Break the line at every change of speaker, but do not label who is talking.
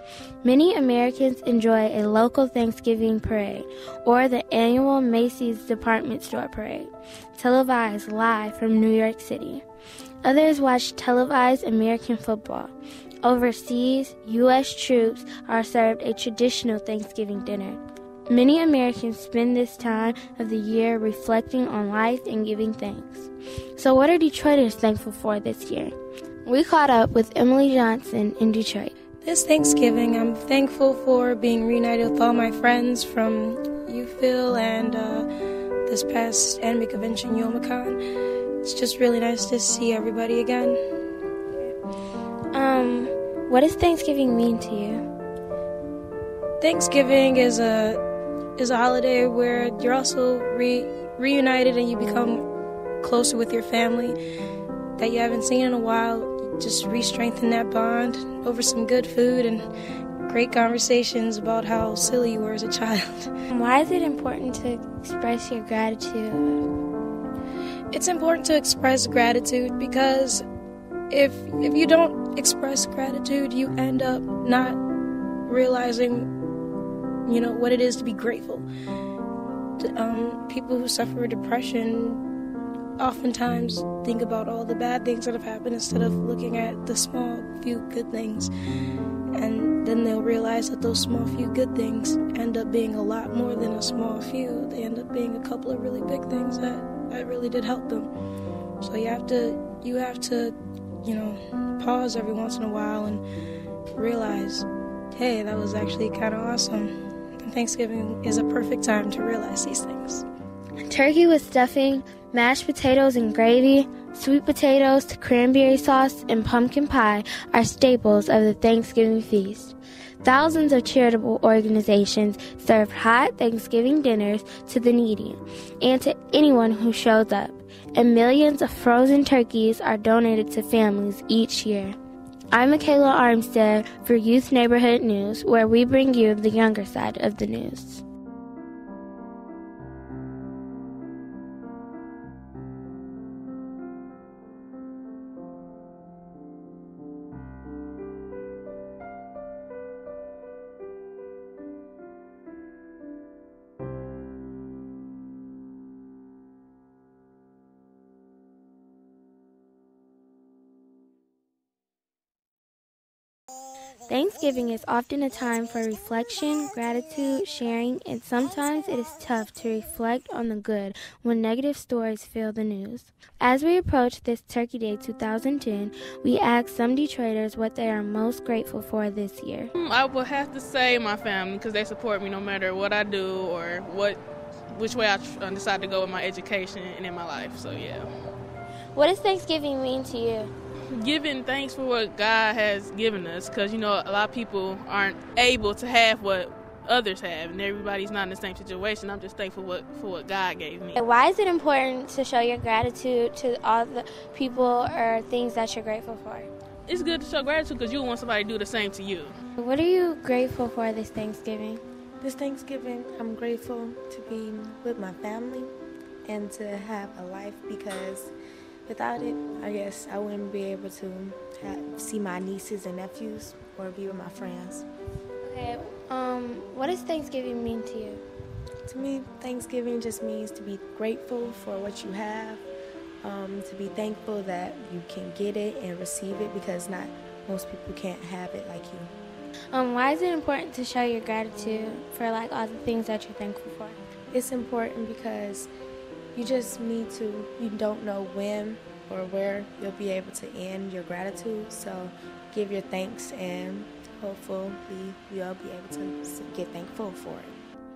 Many Americans enjoy a local Thanksgiving parade or the annual Macy's department store parade, televised live from New York City. Others watch televised American football. Overseas, U.S. troops are served a traditional Thanksgiving dinner. Many Americans spend this time of the year reflecting on life and giving thanks. So, what are Detroiters thankful for this year? We caught up with Emily Johnson in Detroit.
This Thanksgiving, I'm thankful for being reunited with all my friends from UPhil and uh, this past anime convention, Youmacon. It's just really nice to see everybody again.
Um, what does Thanksgiving mean to you?
Thanksgiving is a is a holiday where you're also re- reunited and you become closer with your family that you haven't seen in a while. Just re-strengthen that bond over some good food and great conversations about how silly you were as a child.
Why is it important to express your gratitude?
It's important to express gratitude because if if you don't express gratitude, you end up not realizing you know, what it is to be grateful. Um, people who suffer depression oftentimes think about all the bad things that have happened instead of looking at the small few good things. And then they'll realize that those small few good things end up being a lot more than a small few. They end up being a couple of really big things that, that really did help them. So you have to you have to, you know, pause every once in a while and realize, hey, that was actually kind of awesome. Thanksgiving is a perfect time to realize these things.
Turkey with stuffing, mashed potatoes and gravy, sweet potatoes, to cranberry sauce, and pumpkin pie are staples of the Thanksgiving feast. Thousands of charitable organizations serve hot Thanksgiving dinners to the needy and to anyone who shows up, and millions of frozen turkeys are donated to families each year. I'm Mikaela Armstead for Youth Neighborhood News, where we bring you the younger side of the news. Thanksgiving is often a time for reflection, gratitude, sharing, and sometimes it is tough to reflect on the good when negative stories fill the news. As we approach this Turkey Day 2010, we ask some Detroiters what they are most grateful for this year.
Mm, I would have to say my family because they support me no matter what I do or what which way I uh, decide to go with my education and in my life. So yeah.
What does Thanksgiving mean to you?
Giving thanks for what God has given us because you know a lot of people aren't able to have what others have and everybody's not in the same situation. I'm just thankful what, for what god gave me.
Why is it important to show your gratitude to all the people or things that you're grateful for?
It's good to show gratitude because you want somebody to do the same to you.
What are you grateful for this thanksgiving?
This thanksgiving i'm grateful to be with my family and to have a life because Without it, I guess I wouldn't be able to have, see my nieces and nephews or be with my friends.
Okay, um, what does Thanksgiving mean to you?
To me, Thanksgiving just means to be grateful for what you have, um, to be thankful that you can get it and receive it because not most people can't have it like you.
Um, why is it important to show your gratitude for like all the things that you're thankful for?
It's important because you just need to, you don't know when or where you'll be able to end your gratitude. So give your thanks and hopefully you'll be able to get thankful for it.